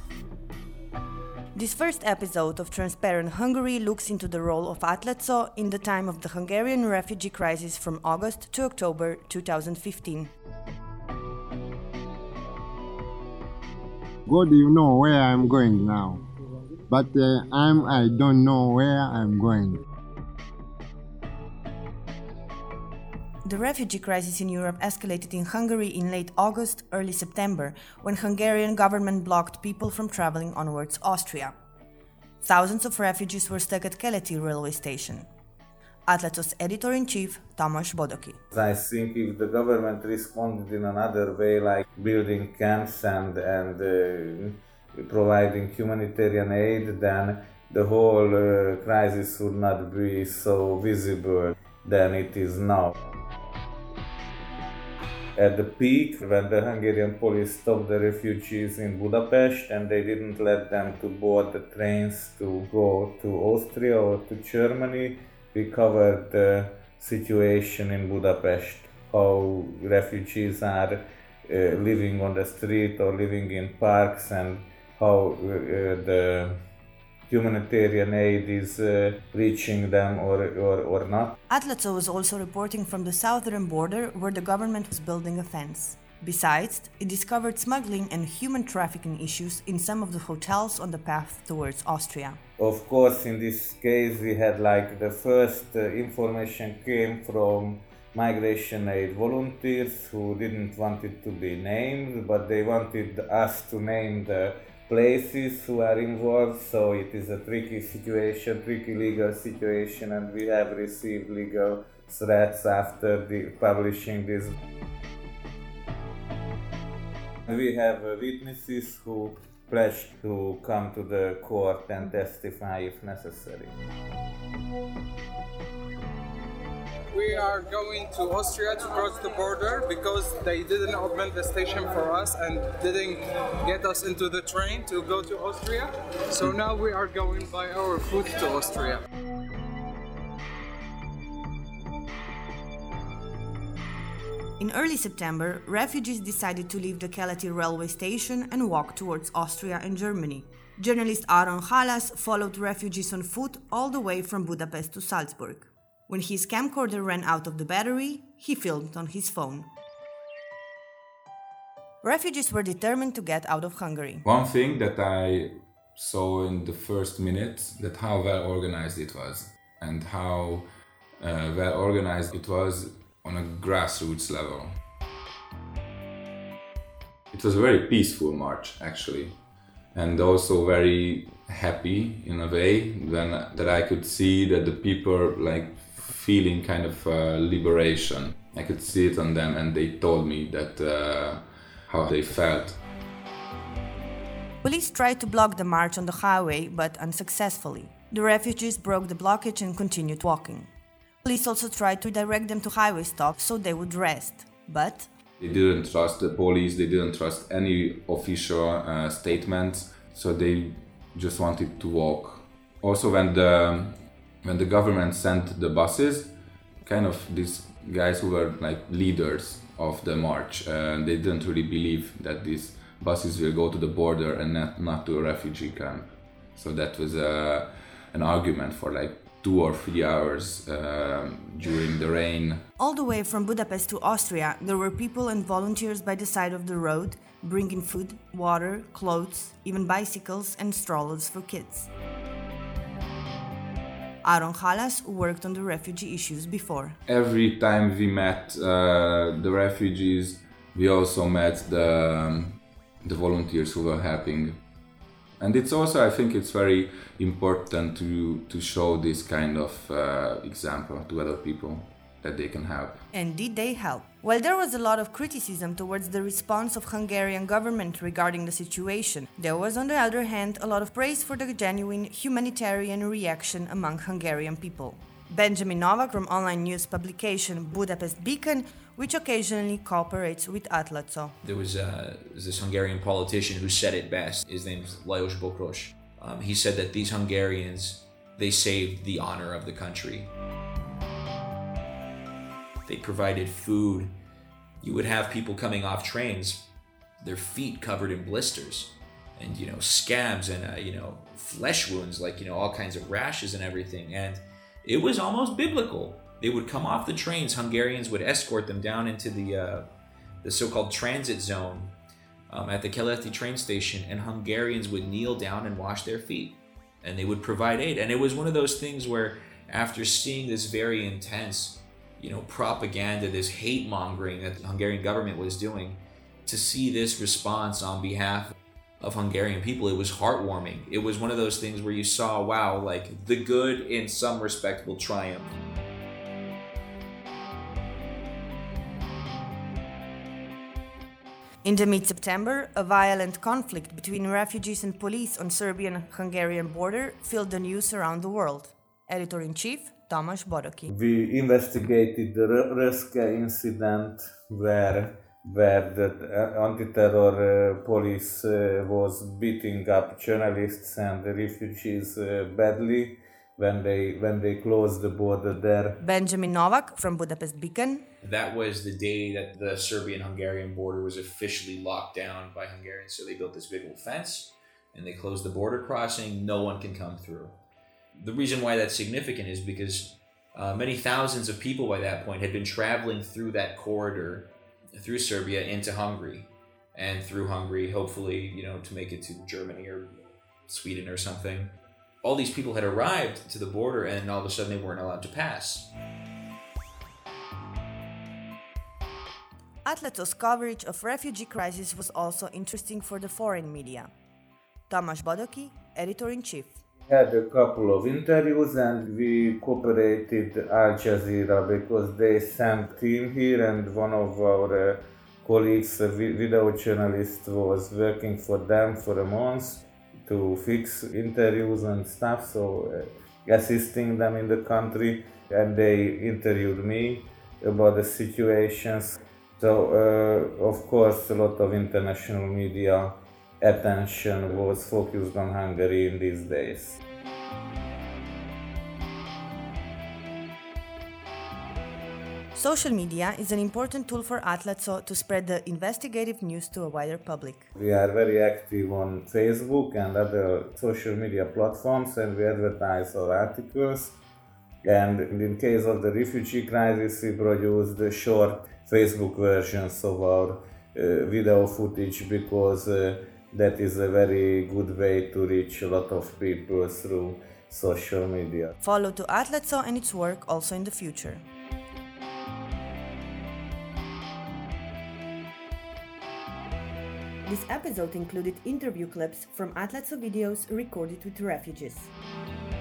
This first episode of Transparent Hungary looks into the role of Atlatszo in the time of the Hungarian refugee crisis from August to October 2015. God, you know where I'm going now, but uh, I'm I don't know where I'm going. The refugee crisis in Europe escalated in Hungary in late August, early September, when Hungarian government blocked people from traveling onwards Austria. Thousands of refugees were stuck at Keleti railway station. Atlatszo's editor-in-chief, Tamas Bodoky. I think if the government responded in another way, like building camps and, and uh, providing humanitarian aid, then the whole uh, crisis would not be so visible than it is now. At the peak, when the Hungarian police stopped the refugees in Budapest and they didn't let them to board the trains to go to Austria or to Germany, we covered the situation in Budapest, how refugees are uh, living on the street or living in parks, and how uh, the humanitarian aid is uh, reaching them or, or, or not. Atlatszo was also reporting from the southern border where the government was building a fence. Besides, it discovered smuggling and human trafficking issues in some of the hotels on the path towards Austria. Of course, in this case, we had like the first uh, information came from migration aid volunteers who didn't want it to be named, but they wanted us to name the places who are involved. So it is a tricky situation, tricky legal situation, and we have received legal threats after the publishing this. We have uh, witnesses who pledged to come to the court and testify if necessary. We are going to Austria to cross the border because they didn't open the station for us and didn't get us into the train to go to Austria. So now we are going by our foot to Austria. In early September, refugees decided to leave the Keleti railway station and walk towards Austria and Germany. Journalist Aron Halasz followed refugees on foot all the way from Budapest to Salzburg. When his camcorder ran out of the battery, he filmed on his phone. Refugees were determined to get out of Hungary. One thing that I saw in the first minutes that how well organized it was and how uh, well organized it was on a grassroots level. It was a very peaceful march actually and also very happy in a way when that I could see that the people like feeling kind of uh, liberation. I could see it on them and they told me that uh, how they felt. Police tried to block the march on the highway but unsuccessfully. The refugees broke the blockage and continued walking. Police also tried to direct them to highway stops so they would rest, but they didn't trust the police, they didn't trust any official uh, statements, so they just wanted to walk. Also, when the when the government sent the buses, kind of these guys who were like leaders of the march, uh, they didn't really believe that these buses will go to the border and not, not to a refugee camp. So that was uh, an argument for like two or three hours uh, during the rain. All the way from Budapest to Austria, there were people and volunteers by the side of the road, bringing food, water, clothes, even bicycles and strollers for kids. Aron Halasz worked on the refugee issues before. Every time we met uh, the refugees, we also met the, um, the volunteers who were helping and it's also i think it's very important to to show this kind of uh, example to other people that they can help. And did they help? While there was a lot of criticism towards the response of hungarian government regarding the situation. There was on the other hand a lot of praise for the genuine humanitarian reaction among hungarian people Benjamin Novak from online news publication Budapest Beacon, which occasionally cooperates with Atlatszo. There was uh, this Hungarian politician who said it best. His name's Lajos Bokros. Um, he said that these Hungarians, they saved the honor of the country. They provided food. You would have people coming off trains, their feet covered in blisters and, you know, scabs and, uh, you know, flesh wounds, like, you know, all kinds of rashes and everything. And it was almost biblical. They would come off the trains, Hungarians would escort them down into the, uh, the so called transit zone um, at the Keleti train station, and Hungarians would kneel down and wash their feet. And they would provide aid. And it was one of those things where, after seeing this very intense you know, propaganda, this hate mongering that the Hungarian government was doing, to see this response on behalf of Hungarian people, it was heartwarming. It was one of those things where you saw, wow, like the good in some respect will triumph. In the mid September, a violent conflict between refugees and police on Serbian Hungarian border filled the news around the world. Editor in chief Tamás Bodoky. We investigated the Röszke incident where where the uh, anti-terror uh, police uh, was beating up journalists and the refugees uh, badly when they when they closed the border there. Benjamin Novak from Budapest Beacon. That was the day that the Serbian-Hungarian border was officially locked down by Hungarians. So they built this big old fence and they closed the border crossing. No one can come through the reason why that's significant is because uh, many thousands of people by that point had been traveling through that corridor through Serbia into Hungary and through Hungary, hopefully, you know, to make it to Germany or Sweden or something. All these people had arrived to the border and all of a sudden they weren't allowed to pass. Atlatszo's coverage of refugee crisis was also interesting for the foreign media. Tamas Bodoky, editor-in-chief had a couple of interviews and we cooperated Al Jazeera because they sent team here and one of our uh, colleagues, a video journalist, was working for them for a month to fix interviews and stuff, so uh, assisting them in the country and they interviewed me about the situations. So, uh, of course, a lot of international media attention was focused on Hungary in these days. Social media is an important tool for Atlatszo to spread the investigative news to a wider public. We are very active on Facebook and other social media platforms and we advertise our articles. And in case of the refugee crisis, we produce the short Facebook versions of our uh, video footage because uh, that is a very good way to reach a lot of people through social media. Follow to Atlatszo and its work also in the future. This episode included interview clips from Atlatszo videos recorded with refugees.